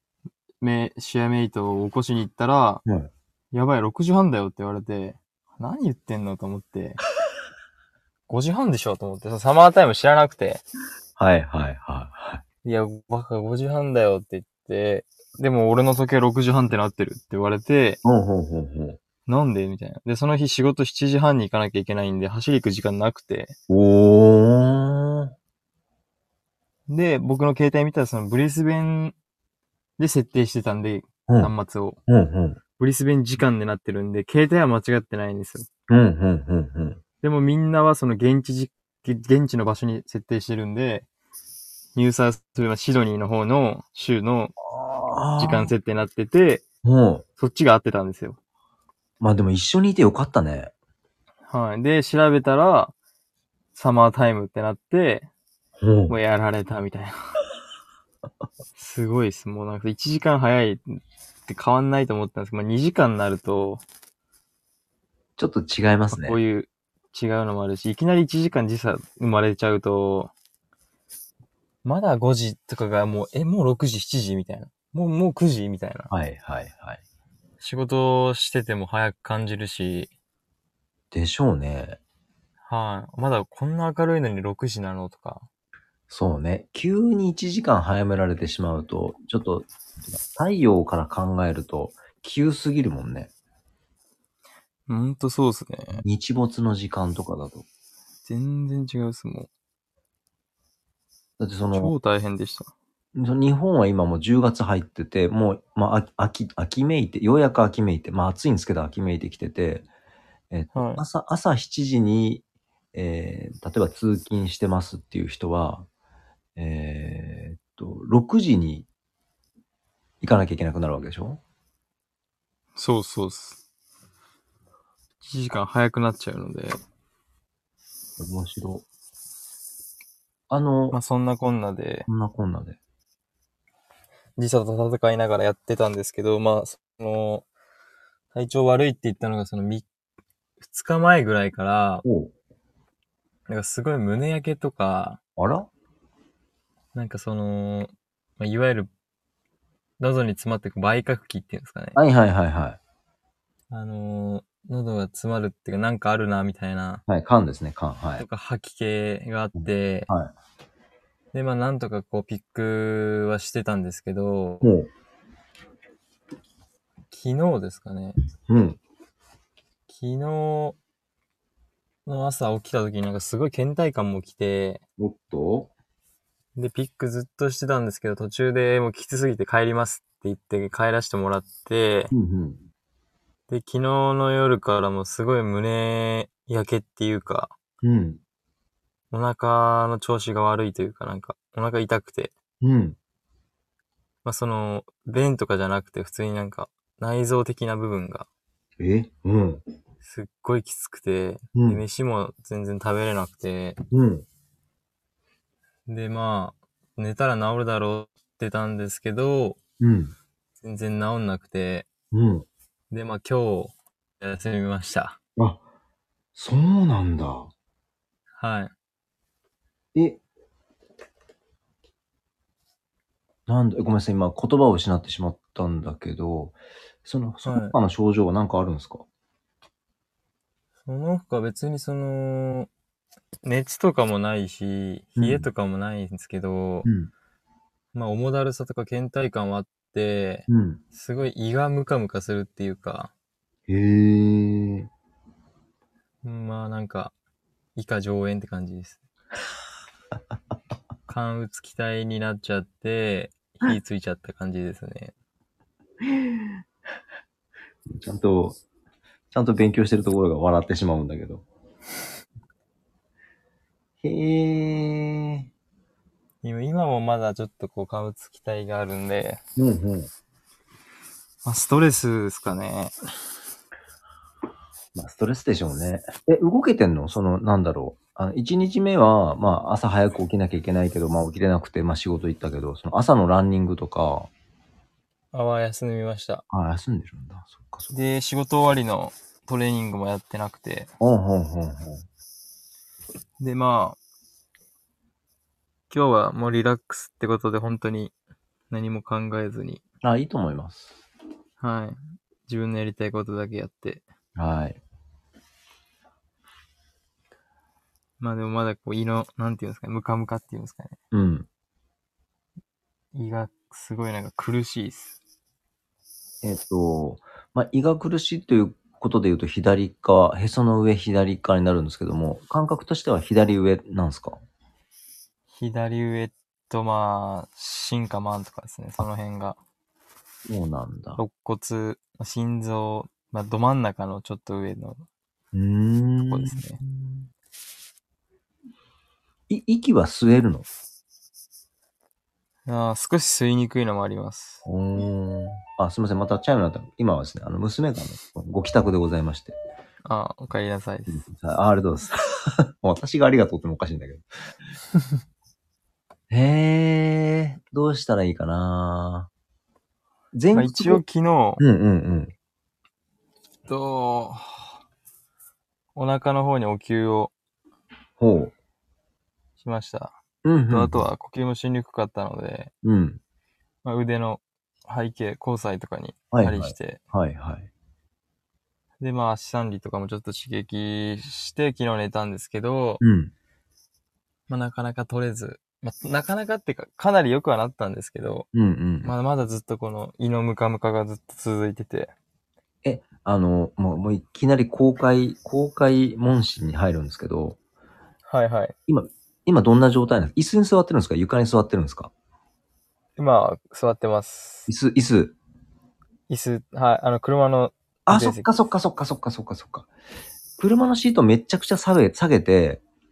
め、シェアメイトを起こしに行ったら、はいやばい、6時半だよって言われて、何言ってんのと思って、5時半でしょと思って、そのサマータイム知らなくて、はいはいはいや、バカ5時半だよって言って、でも俺の時計6時半ってなってるって言われてい。、ほうほうほうほう。なんでみたいな。で、その日仕事7時半に行かなきゃいけないんで、走り行く時間なくて、おー。で、僕の携帯見たら、そのブリスベンで設定してたんで、うん。うん端末を。うん。ブリスベン時間でなってるんで、携帯は間違ってないんですうよ。んうんうんうん。でもみんなはその現地じ、現地の場所に設定してるんで、ニューサウスウェアシドニーの方の州の時間設定になってて、もそっちが合ってたんですよ。う。まあでも一緒にいてよかったね。はい。で、調べたら、サマータイムってなって、ほもうやられたみたいな。すごいです。もうなんか1時間早いって変わんないと思ったんですけど、まあ2時間になると、ちょっと違いますねこ。ういう違うのもあるし、いきなり1時間時差生まれちゃうと、まだ5時とかがもう、え、もう6時、7時みたいな。もう、もう9時みたいな。はいはいはい。仕事してても早く感じるし、でしょうね。はい。まだこんな明るいのに6時なのとか。そうね。急に1時間早められてしまうと、ちょっと、太陽から考えると、急すぎるもんね。ほんとそうっすね。日没の時間とかだと。全然違うっす、も。だってそうの、超大変でした。その日本は今もう10月入ってて、もう、まあ、秋秋、秋めいて、ようやく秋めいて、まあ暑いんですけど秋めいてきてて、えっとはい朝、朝7時に、えー例えば通勤してますっていう人は、えーっと、6時に行かなきゃいけなくなるわけでしょそうそうっす。1時間早くなっちゃうので、面白い。あの、まあそんなこんなで、こんなこんなで。時差と戦いながらやってたんですけど、まあ、その、体調悪いって言ったのが、そのみ2日前ぐらいから、おなんかすごい胸焼けとか、あらなんかその、まあ、いわゆる、喉に詰まってく倍角期っていうんですかね。はいはいはいはあのー喉が詰まるっていうか、なんかあるな、みたいな、い。はい、缶ですね、缶。はいと。か吐き気があって、うんはいで、まあ、なんとかこう、ピックはしてたんですけど、も昨日ですかね。う、うん。昨日の朝起きた時になんかすごい倦怠感も来て、おっとで、ピックずっとしてたんですけど、途中でもうきつすぎて帰りますって言って帰らせてもらって、うんうん。で、昨日の夜からもうすごい胸焼けっていうか、うん。お腹の調子が悪いというか、なんか、お腹痛くて、うん。まあその、便とかじゃなくて、普通になんか、内臓的な部分が、えうん。すっごいきつくて、うで、ん。飯も全然食べれなくて、うん。で、まあ、寝たら治るだろうってたんですけど、うん。全然治んなくて、うん。で、まあ今日、休みました。あ、そうなんだ。はい。えなんだ、ごめんなさい、今言葉を失ってしまったんだけど、その、その他の症状は何かあるんですか、その他別にその、熱とかもないし、うん冷えとかもないんですけうど、ん。まあ重だるさとか倦怠感はあって、うん。すごい胃がムカムカするっていうか、へえ。うんまあなんか、以下上炎って感じです。肝鬱気体になっちゃって、火ついちゃった感じですね。ちゃんと、ちゃんと勉強してるところが笑ってしまうんだけど。へえ。今今もまだちょっとこう、肝鬱気体があるんで、うんうん。まあ、ストレスですかね。まあ、ストレスでしょうね。え、動けてんのその、なんだろう。あの、1日目は、まあ、朝早く起きなきゃいけないけど、まあ、起きれなくて、まあ、仕事行ったけど、その朝のランニングとか、あは休みました。あ、休んでるんだ。そっかそっか。で、仕事終わりのトレーニングもやってなくて。うんうんうんうん。で、まあ、今日はもうリラックスってことで本当に何も考えずに、あ、いいと思います。はい。自分のやりたいことだけやって。はい。まあでもまだこう胃の、なんていうんですかね、ムカムカっていうんですかね。うん。胃がすごいなんか苦しいです。えっ、と、まあ、胃が苦しいということで言うと、左側、へその上左側になるんですけども、感覚としては左上なんですか左上とまあ、進化マンとかですね、その辺が。そうなんだ。肋骨、心臓、まあど真ん中のちょっと上のうーん。とこですね。い息は吸えるのああ、少し吸いにくいのもあります。おーあ、すみません。またチャイムになった。今はですね、あの、娘があのご帰宅でございまして。ああ、お帰りなさいです。あありがとうございます。 もう私がありがとうってもおかしいんだけど。 へえ、どうしたらいいかな全まあ、一応昨う、日んうんうん。と、お腹の方にお灸をほしました。う。うん、うとん。あとは呼吸もしにくかったので、うん。まあ、腕の背景、交際とかにはいは針い。して、はいはい。で、まあ足三里とかもちょっと刺激して昨日寝たんですけど、うん。まあなかなか取れず、まあ、なかなかっていうか、かなり良くはなったんですけど、うんうん。まあ、まだずっとこの胃のムカムカがずっと続いてて、あの、もう、もういきなり公開、公開問診に入るんですけど、はいはい。今どんな状態なんですか椅子に座ってるんですか床に座ってるんですか今、座ってます椅。子、椅子。椅子、はい、あの、車の、あ、でそっかそっかそっかそっかそっかそっか。車のシートめっちゃくちゃ下げ、下げて、